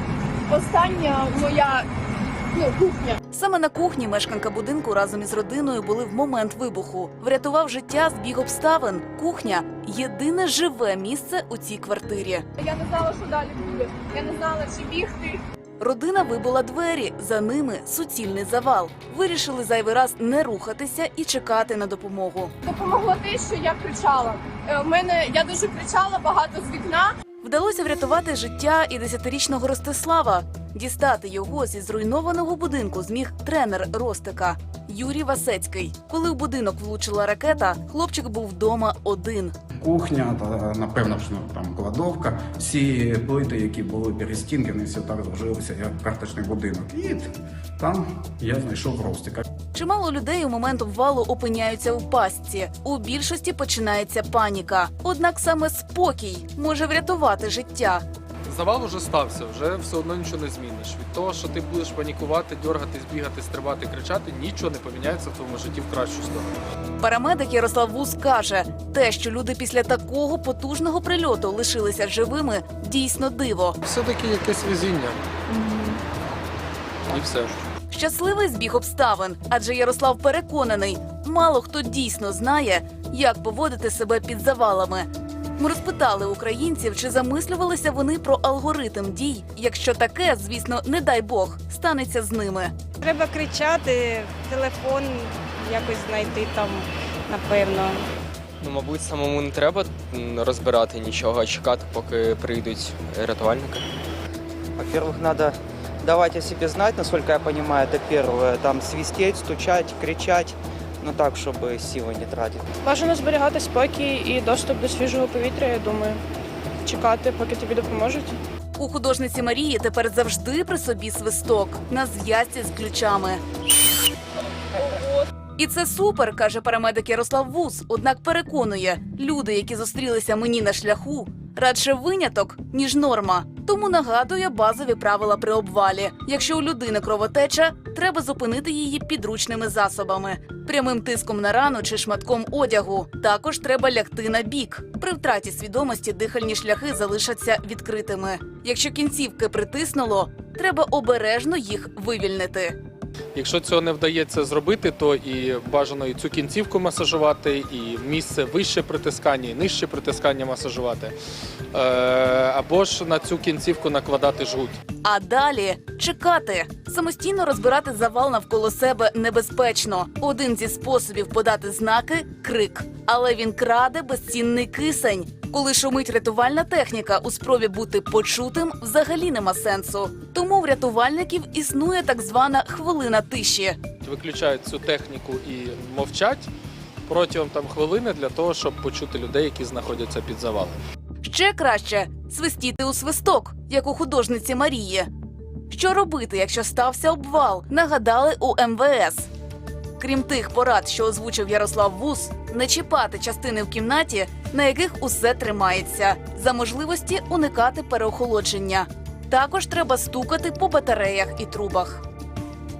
остання моя ну, кухня. Саме на кухні мешканка будинку разом із родиною були в момент вибуху. Врятував життя збіг обставин. Кухня єдине живе місце у цій квартирі. Я не знала, що далі буде. Я не знала, чи бігти. Родина вибила двері, за ними суцільний завал. Вирішили зайвий раз не рухатися і чекати на допомогу. Допомогло те, що я кричала. Е, У мене я дуже кричала багато з вікна. Вдалося врятувати життя і десятирічного Ростислава. Дістати його зі зруйнованого будинку зміг тренер Ростика Юрій Васецький. Коли в будинок влучила ракета, хлопчик був вдома один. Кухня та напевно що там кладовка. Всі плити, які були перестінки, вони все так зложилися, як карточний будинок. І там я знайшов Ростика. Чимало людей у момент обвалу опиняються у пастці. У більшості починається паніка. Однак саме спокій може врятувати життя. Завал уже стався, вже все одно нічого не зміниш. Від того, що ти будеш панікувати, дергатись, бігати, стрибати, кричати, нічого не поміняється в твоєму житті в кращу сторону. Парамедик Ярослав Вуз каже, те, що люди після такого потужного прильоту лишилися живими, дійсно диво. Все-таки якесь везіння. І все. ж. Щасливий збіг обставин, адже Ярослав переконаний, мало хто дійсно знає, як поводити себе під завалами. Ми розпитали українців, чи замислювалися вони про алгоритм дій, якщо таке, звісно, не дай Бог, станеться з ними. Треба кричати, телефон якось знайти там, напевно. Ну, мабуть, самому не треба розбирати нічого, а чекати, поки прийдуть рятувальники. Во-первых, надо давать о себе знать, насколько я понимаю, это первое. Там свистеть, стучать, кричать, но так, чтобы силы не тратить. Бажано зберігати спокій і доступ до свіжого повітря, я думаю. Чекати, поки тобі допоможуть. У художниці Марії тепер завжди при собі свисток на зв'язці з ключами. І це супер, каже парамедик Ярослав Вус. Однак переконує, люди, які зустрілися мені на шляху, радше виняток, ніж норма. Тому нагадує базові правила при обвалі. Якщо у людини кровотеча, треба зупинити її підручними засобами, прямим тиском на рану чи шматком одягу. Також треба лягти на бік. При втраті свідомості дихальні шляхи залишаться відкритими. Якщо кінцівки притиснуло, треба обережно їх вивільнити. Якщо цього не вдається зробити, то і бажано і цю кінцівку масажувати, і місце вище притискання, і нижче притискання масажувати. Е, або ж на цю кінцівку накладати жгут. А далі чекати. Самостійно розбирати завал навколо себе небезпечно. Один зі способів подати знаки крик. Але він краде безцінний кисень. Коли шумить рятувальна техніка у спробі бути почутим, взагалі нема сенсу. Тому в рятувальників існує так звана хвилина тиші. Виключають цю техніку і мовчать протягом там хвилини для того, щоб почути людей, які знаходяться під завалом. Ще краще свистіти у свисток, як у художниці Марії. Що робити, якщо стався обвал? Нагадали у МВС. Крім тих порад, що озвучив Ярослав Вус, не чіпати частини в кімнаті, на яких усе тримається, за можливості уникати переохолодження. Також треба стукати по батареях і трубах.